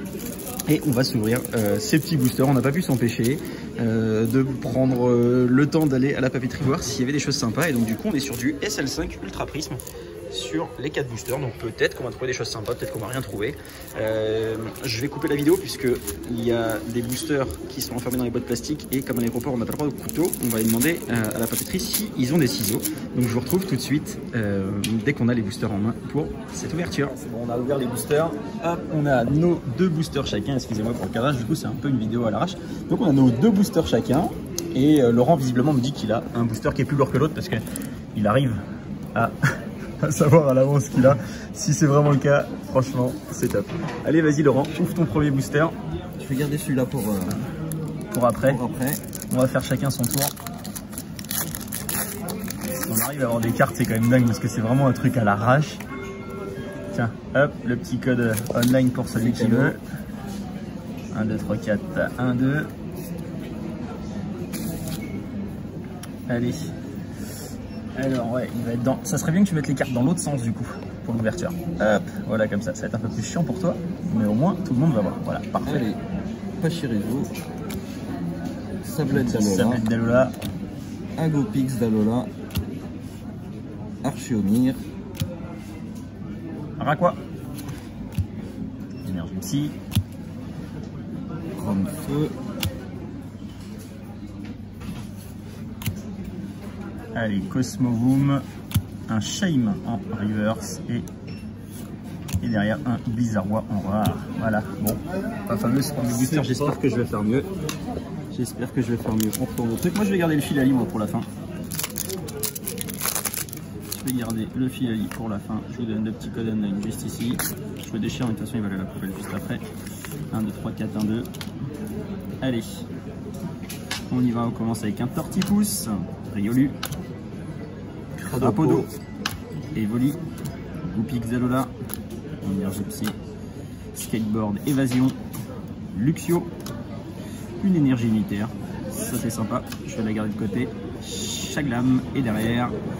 Et on va s'ouvrir euh, ces petits boosters. On n'a pas pu s'empêcher euh, de prendre euh, le temps d'aller à la papeterie voir s'il y avait des choses sympas. Et donc du coup, on est sur du SL5 Ultra Prism sur les 4 boosters. Donc peut-être qu'on va trouver des choses sympas, peut-être qu'on va rien trouver. Euh, je vais couper la vidéo puisque il y a des boosters qui sont enfermés dans les boîtes plastiques et comme à l'aéroport on n'a pas le droit de couteau, on va aller demander euh, à la papeterie si ils ont des ciseaux. Donc je vous retrouve tout de suite euh, dès qu'on a les boosters en main pour cette ouverture. On a ouvert les boosters. Hop, on a nos deux boosters chacun. Excusez-moi pour le cadrage, du coup c'est un peu une vidéo à l'arrache. Donc on a nos deux boosters chacun. Et Laurent visiblement me dit qu'il a un booster qui est plus lourd que l'autre parce qu'il arrive à à savoir à l'avance qu'il a. Si c'est vraiment le cas, franchement, c'est top. Allez, vas-y Laurent, ouvre ton premier booster Je vais garder celui-là pour, euh, pour après. pour après. On va faire chacun son tour. Si on arrive à avoir des cartes, c'est quand même dingue parce que c'est vraiment un truc à l'arrache. Tiens, hop, le petit code online pour celui qui cadeau. veut. 1, 2, 3, 4, 1, 2. Allez. Alors ouais, il va être dans. Ça serait bien que tu mettes les cartes dans l'autre sens du coup, pour l'ouverture. Hop, voilà comme ça. Ça va être un peu plus chiant pour toi, mais au moins tout le monde va voir. Voilà, parfait. Allez, Pachirizo, Sablette d'Alola, Sablette d'Alola, Agopix d'Alola, Archionir, Raqua, Énergie Psy, Grand Feu, allez, Cosmovoom, un Shame en reverse et, et derrière un Bizarrois en rare. Voilà, bon, pas fameux ce premier booster, j'espère que je vais faire mieux. J'espère que je vais faire mieux. On retourne au truc. Moi je vais garder le fil à moi pour la fin. Je vais garder le fil à pour la fin. Je vous donne le petit code online juste ici. Je le déchire, mais de toute façon il va aller à la poubelle juste après. 1, 2, 3, 4, 1, 2. Allez. On y va, on commence avec un Tortipousse, Riolu, Rapodo, Evoli, Goupy Xalola, Énergie Psy, Skateboard Évasion, Luxio, une énergie unitaire, ça c'est sympa, je vais la garder de côté, Chaglam et derrière.